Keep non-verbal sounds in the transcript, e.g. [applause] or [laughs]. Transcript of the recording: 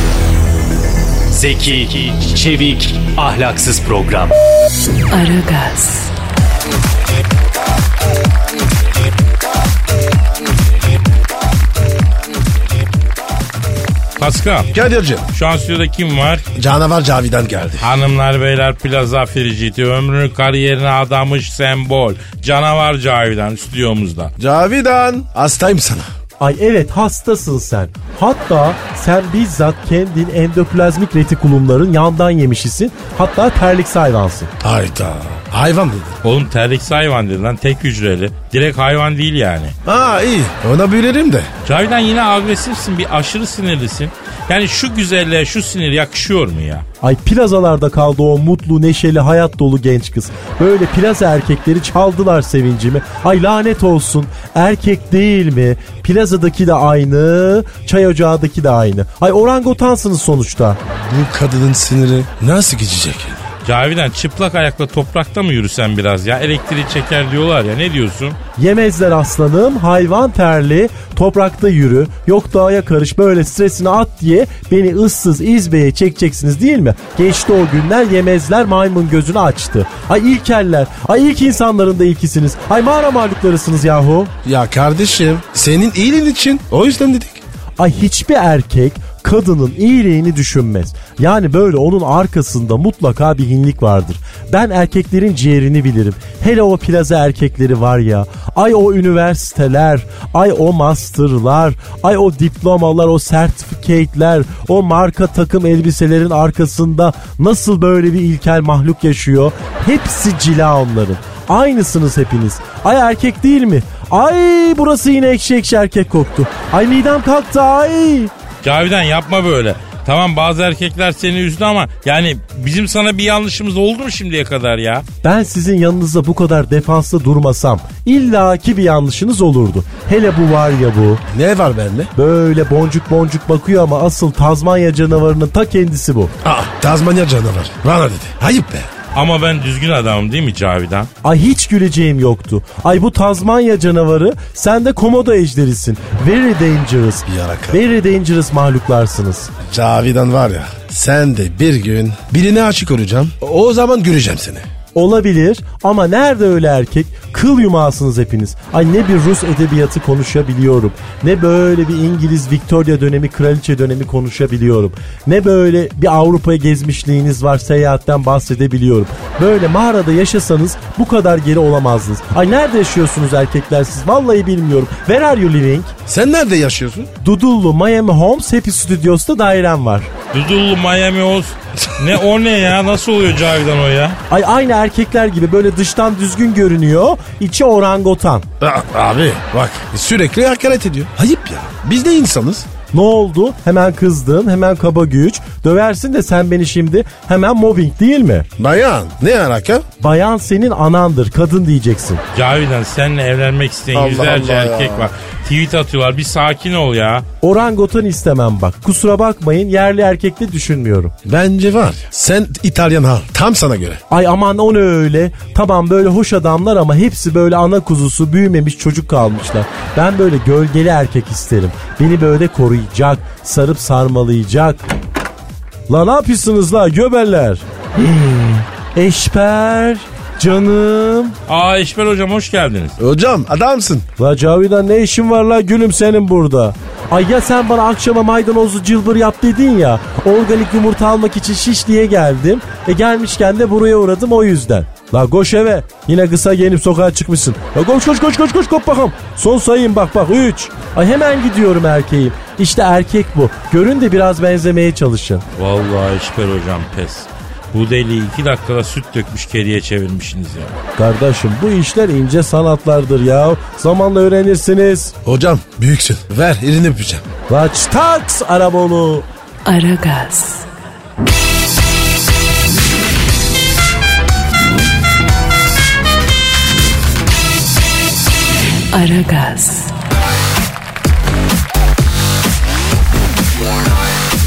Zeki, çevik, ahlaksız program. Aragaz, Pascal Kadir'cim şu an stüdyoda kim var? canavar Cavidan geldi. Hanımlar beyler plaza friciti ömrünü kariyerine adamış sembol. Canavar Cavidan stüdyomuzda. Cavidan hastayım sana. Ay evet hastasın sen. Hatta sen bizzat kendin endoplazmik retikulumların yandan yemişisin. Hatta terlik hayvansın. Hayda. Hayvan mıydı? Oğlum terliksi hayvan dedi lan tek hücreli. Direkt hayvan değil yani. Aa iyi. Ona büyülerim de. Cavidan yine agresifsin bir aşırı sinirlisin. Yani şu güzelliğe şu sinir yakışıyor mu ya? Ay plazalarda kaldı o mutlu, neşeli, hayat dolu genç kız. Böyle plaza erkekleri çaldılar sevincimi. Ay lanet olsun. Erkek değil mi? Plazadaki de aynı, çay ocağındaki de aynı. Ay orangotansınız sonuçta. Bu kadının siniri nasıl geçecek? Cavidan çıplak ayakla toprakta mı yürüsen biraz ya? Elektriği çeker diyorlar ya ne diyorsun? Yemezler aslanım, hayvan terli, toprakta yürü, yok dağa karış böyle stresini at diye beni ıssız izbeye çekeceksiniz değil mi? Geçti o günler yemezler maymun gözünü açtı. Ay ilkeller, ay ilk insanların da ilkisiniz, ay mağara mahluklarısınız yahu. Ya kardeşim senin iyiliğin için o yüzden dedik. Ay hiçbir erkek kadının iyiliğini düşünmez. Yani böyle onun arkasında mutlaka bir hinlik vardır. Ben erkeklerin ciğerini bilirim. Hele o plaza erkekleri var ya. Ay o üniversiteler, ay o masterlar, ay o diplomalar, o sertifikate'ler, o marka takım elbiselerin arkasında nasıl böyle bir ilkel mahluk yaşıyor? Hepsi cila onların. Aynısınız hepiniz. Ay erkek değil mi? Ay burası yine ekşi ekşi erkek koktu. Ay midem kalktı ay. Cavidan yapma böyle. Tamam bazı erkekler seni üzdü ama yani bizim sana bir yanlışımız oldu mu şimdiye kadar ya? Ben sizin yanınızda bu kadar defanslı durmasam illaki bir yanlışınız olurdu. Hele bu var ya bu. Ne var benimle? Böyle boncuk boncuk bakıyor ama asıl Tazmanya canavarının ta kendisi bu. Aa Tazmanya canavar. Bana dedi. Ayıp be. Ama ben düzgün adamım değil mi Cavidan? Ay hiç güleceğim yoktu. Ay bu Tazmanya canavarı sen de komodo ejderisin. Very dangerous. Yaraka. Very dangerous mahluklarsınız. Cavidan var ya sen de bir gün birine aşık olacağım. O zaman göreceğim seni. Olabilir ama nerede öyle erkek? Kıl yumağısınız hepiniz. Ay ne bir Rus edebiyatı konuşabiliyorum. Ne böyle bir İngiliz Victoria dönemi, kraliçe dönemi konuşabiliyorum. Ne böyle bir Avrupa'ya gezmişliğiniz var, seyahatten bahsedebiliyorum. Böyle mağarada yaşasanız bu kadar geri olamazdınız. Ay nerede yaşıyorsunuz erkekler siz? Vallahi bilmiyorum. Where are you living? Sen nerede yaşıyorsun? Dudullu Miami Homes Happy Studios'ta dairem var. Dudullu Miami Oz. [laughs] Ne o ne ya? Nasıl oluyor Cavidan o ya? Ay aynı erkekler gibi böyle dıştan düzgün görünüyor, içi orangotan. Aa, abi bak sürekli hakaret ediyor. Ayıp ya. Biz de insanız. Ne oldu? Hemen kızdın, hemen kaba güç. Döversin de sen beni şimdi hemen mobbing değil mi? Bayan ne alaka? Bayan senin anandır, kadın diyeceksin. Cavidan seninle evlenmek isteyen Allah yüzlerce Allah erkek ya. var. Tweet atıyorlar. Bir sakin ol ya. Orangotan istemem bak. Kusura bakmayın yerli erkekte düşünmüyorum. Bence var ya. Sen İtalyan ha. Tam sana göre. Ay aman o ne öyle. Tamam böyle hoş adamlar ama hepsi böyle ana kuzusu büyümemiş çocuk kalmışlar. Ben böyle gölgeli erkek isterim. Beni böyle koruyacak, sarıp sarmalayacak. La ne yapıyorsunuz la göbeller? Hii, Eşber, canım. Aa İşber hocam hoş geldiniz. Hocam adamsın. La Cavidan ne işin var la gülüm senin burada? Ay ya sen bana akşama maydanozlu cılbır yap dedin ya. Organik yumurta almak için Şişli'ye geldim. E gelmişken de buraya uğradım o yüzden. La koş eve. Yine kısa giyinip sokağa çıkmışsın. La koş koş koş koş koş koş bakalım. Son sayayım bak bak 3. Ay hemen gidiyorum erkeğim. İşte erkek bu. Görün de biraz benzemeye çalışın. Vallahi İşber hocam pes. Bu deliği iki dakikada süt dökmüş kediye çevirmişsiniz ya. Kardeşim bu işler ince sanatlardır ya. Zamanla öğrenirsiniz. Hocam büyüksün. Ver elini öpeceğim. La çıtaks arabonu. Aragaz, Aragaz,